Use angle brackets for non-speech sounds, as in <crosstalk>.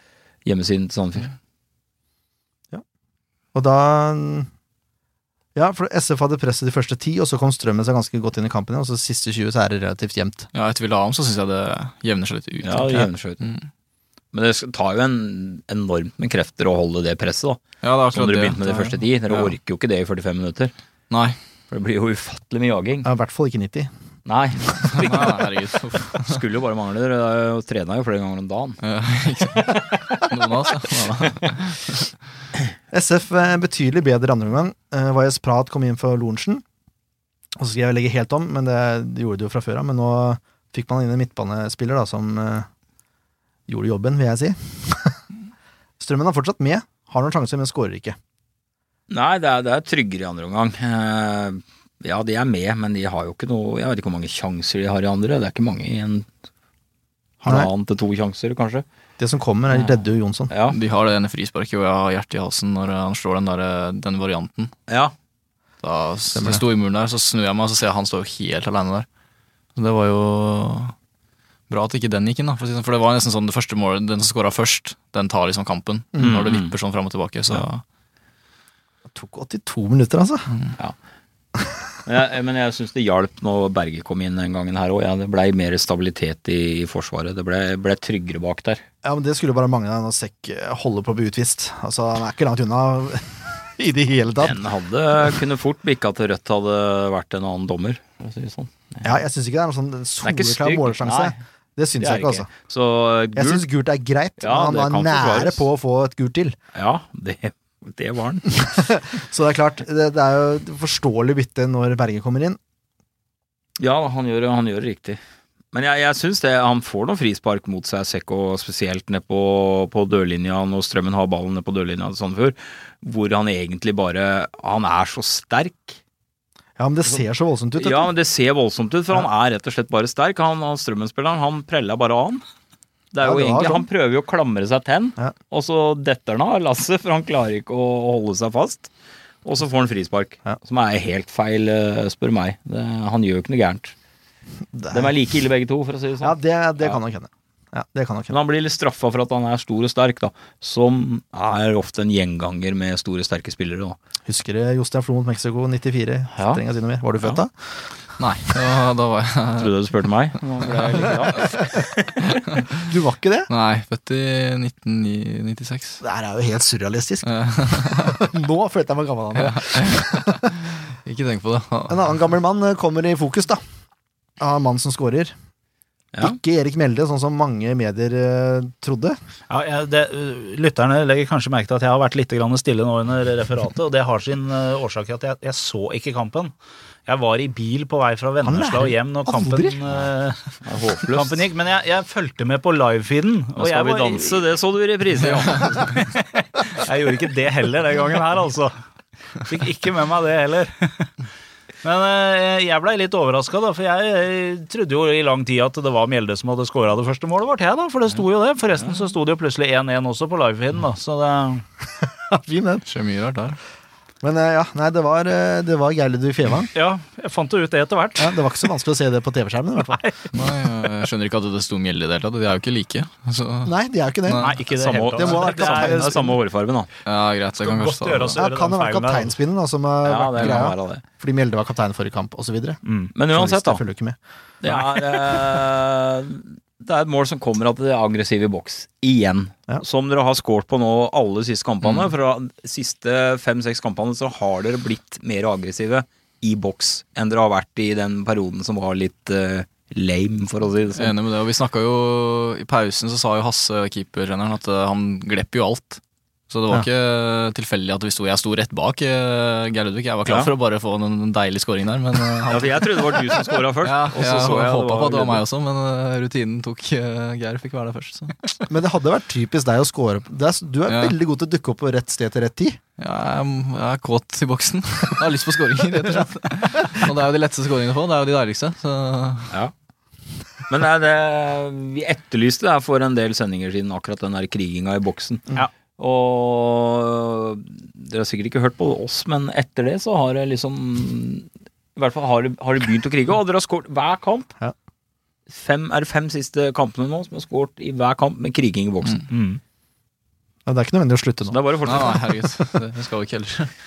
hjemmesiden til Sandefjord. Og da Ja, for SF hadde presset de første ti, og så kom strømmen seg ganske godt inn i kampen igjen. Og så siste 20 så er det relativt jevnt. Ja, etter vi la om, så syns jeg det jevner seg litt ut. Ja, egentlig. jevnskøyten. Mm. Men det sk- tar jo en enormt med krefter å holde det presset, da. ja det er akkurat Som dere det. begynte med de første ti. Dere Ja. orker jo ikke det i 45 minutter. Nei. <laughs> For det blir jo ufattelig mye jaging. Ja, I hvert fall ikke 90. Nei, Nei, herregud. Uff. skulle jo bare mangle. Dere er jo- trener jo flere ganger om dagen. Ja, <laughs> ikke sant. Noen av oss, ja. Nei, nei. SF eh, betydelig bedre andre omgang. Eh, Vajas Prat kom inn for Lorentzen. Og så skal jeg legge helt om, men det, det gjorde det jo fra før av. Men nå fikk man inn en midtbanespiller da, som eh, gjorde jobben, vil jeg si. <laughs> Strømmen er fortsatt med, har noen sjanser, men skårer ikke. Nei, det er, det er tryggere i andre omgang. Eh, Ja, de er med, men de har jo ikke noe Jeg vet ikke hvor mange sjanser de har i andre. Det er ikke mange i en halvannen til to sjanser, kanskje. Det som kommer, er redder jo Jonsson. Ja, De har det ene frisparket hvor jeg har hjertet i halsen når eh, han slår den, der, den varianten. ja. Da s- Stemmer det. jeg sto i muren der, så snur jeg meg, og så ser jeg han står jo helt alene der. Så det var jo bra at ikke den gikk inn, da. For, å si det sånn, for det var nesten sånn det første målet, den som scora først, den tar liksom kampen. Mm. Når det vipper sånn fram og tilbake, så Det tok 82 minutter, altså. Men jeg, eh, men jeg syns det hjalp når Berge kom inn den gangen her òg. Ja, det blei mer stabilitet i, i Forsvaret. Det blei ble tryggere bak der. Ja, men Det skulle bare mangle når Sekk holder på å bli utvist. Altså, Han er ikke langt unna <laughs> i det hele tatt. Den hadde kunne fort bikka til Rødt hadde vært en annen dommer, for å si det sånn. Ja, Jeg syns ikke det er noen sånn er ikke soleklar stygg. målsjanse. Nei, Det syns jeg ikke, altså. Så Jeg gult syns gult er greit, Ja, men det han var kan nære forsvares. på å få et gult til. Ja, det, det var den. Så det er klart, det, det er jo et forståelig bytte når Berge kommer inn. Ja, han gjør, han gjør det riktig. Men jeg, jeg syns det. Han får noen frispark mot seg, Sekko, spesielt nede på, på dørlinja når Strømmen har ballen nede på dørlinja til Sandefjord, hvor han egentlig bare Han er så sterk. Ja, men det ser så voldsomt ut. vet du. Ja, men det ser voldsomt ut, for han er rett og slett bare sterk. Han, han Strømmen-spilleren, han preller bare av han. Det er Ja, det jo var egentlig, sånn. Han prøver jo å klamre seg til han, Ja. og så detter han av lasset, for han klarer ikke å å holde seg fast. Og så får han frispark, Ja. som er helt feil, eh, spør meg. Det, han gjør jo ikke noe gærent. det, De er like ille begge to, for å si det ja, sånn. det, det Ja. kan nok hende. Ja, det kan nok hende. Men han blir litt straffa for at han er stor og sterk, da. Som er ofte en gjenganger med store, sterke spillere, da. Husker du Jostein Flo mot Mexico 94? Ja. Trenger jeg si noe mer? Var du født Ja. da? Nei, da, da var jeg <laughs> Trodde du spurte <laughs> meg? Du var ikke det? Nei, født i 1996. Det her er jo helt surrealistisk. Eh, <laughs> Nå følte jeg meg gammel. Andre. Ikke tenk <laughs> på det. En annen gammel mann eh, kommer i fokus, da. Av en mann som scorer. Ja. Ikke Erik Melde, sånn som mange medier eh, trodde. Ja, jeg, det, øh, lytterne legger kanskje merke til at jeg har vært litt grann stille nå under referatet, og det har sin øh, årsak i at jeg, jeg så ikke kampen. Jeg var i bil på vei fra Vennesla lærer og hjem når kampen, aldri. øh, Det er håpløst. kampen gikk, men jeg, jeg fulgte med på livefeeden. Nå skal vi danse, det så du i reprise, ja. <laughs> Jeg gjorde ikke det heller den gangen her, altså. Fikk ikke med meg det heller. Men eh, jeg blei litt overraska, for jeg eh, trodde jo i lang tid at det var Mjelde som hadde scora det første målet vårt, jeg, da. For det sto jo det. Forresten så sto det jo plutselig 1-1 også på livefeeden, da. Så det Fin den. Skjer mye rart der. Men eh, ja, nei, det var, eh, det var Geirlid i Fevang. Ja, jeg fant jo ut det etter hvert. Ja, det var ikke så vanskelig å se det på TV-skjermen, i hvert fall. Nei, jeg skjønner ikke at det sto Mjelde i det hele tatt. De er jo ikke like. Så, Nei, det er jo ikke det. Nei, ikke i det Samme, hele tatt. det må være det er kapteinen. samme hårfargen, da. ja, greit, jeg kan Godt kanskje ta gjøre det. oss Ja, gjøre kan det den være feilen der. altså. kapteinspinnen da, som har Ja, det vært kan greia? være det. Fordi Mjelde var kaptein forrige kamp, osv. Mm. Men uansett, da. Følger jo ikke med. Det er, eh, det er et mål som kommer at det er aggressiv i boks. Igjen. Ja. Som dere har scoret på nå alle siste kampene. Mm. Fra siste fem-seks kampene så har dere blitt mer aggressive i boks enn dere har vært i den perioden som var litt eh, lame, for å si det Jeg er sånn. Enig med det, og vi snakket jo I pausen så sa jo Hasse, keepertreneren, at eh, han glepp jo alt. Så det var Ja. ikke tilfeldig at vi sto, jeg sto rett bak eh, Geir Ludvig. Jeg var klar Ja. for å bare få en en deilig scoring der, men eh, Ja, han, for jeg trodde det var du som scora <laughs> først. ja, og så jeg så jeg håpa på at det var Ludvig. meg også, men eh, rutinen tok eh, Geir fikk være der først. Så. Men det hadde vært typisk deg å score. Det er, du er Ja. veldig god til å dukke opp på rett sted til rett tid. Ja, jeg, jeg er kåt i boksen. <laughs> Jeg har lyst på skåringer, rett og slett. Og det er jo de letteste skåringene å få. Det er jo de deiligste. Så Ja. Men det er det, vi etterlyste det her for en del sendinger siden, akkurat den der kriginga i boksen. Ja. Og dere har sikkert ikke hørt på oss, men etter det så har det liksom I hvert fall har det, har det begynt å krige, og dere har skåret hver kamp. Ja. Fem, er det fem siste kampene nå som har skåret i hver kamp med kriging i boksen? Mm. Ja, Det er ikke nødvendig å slutte Så nå. det er bare å nei, fortsette. nei, herregud. Det skal vi ikke heller.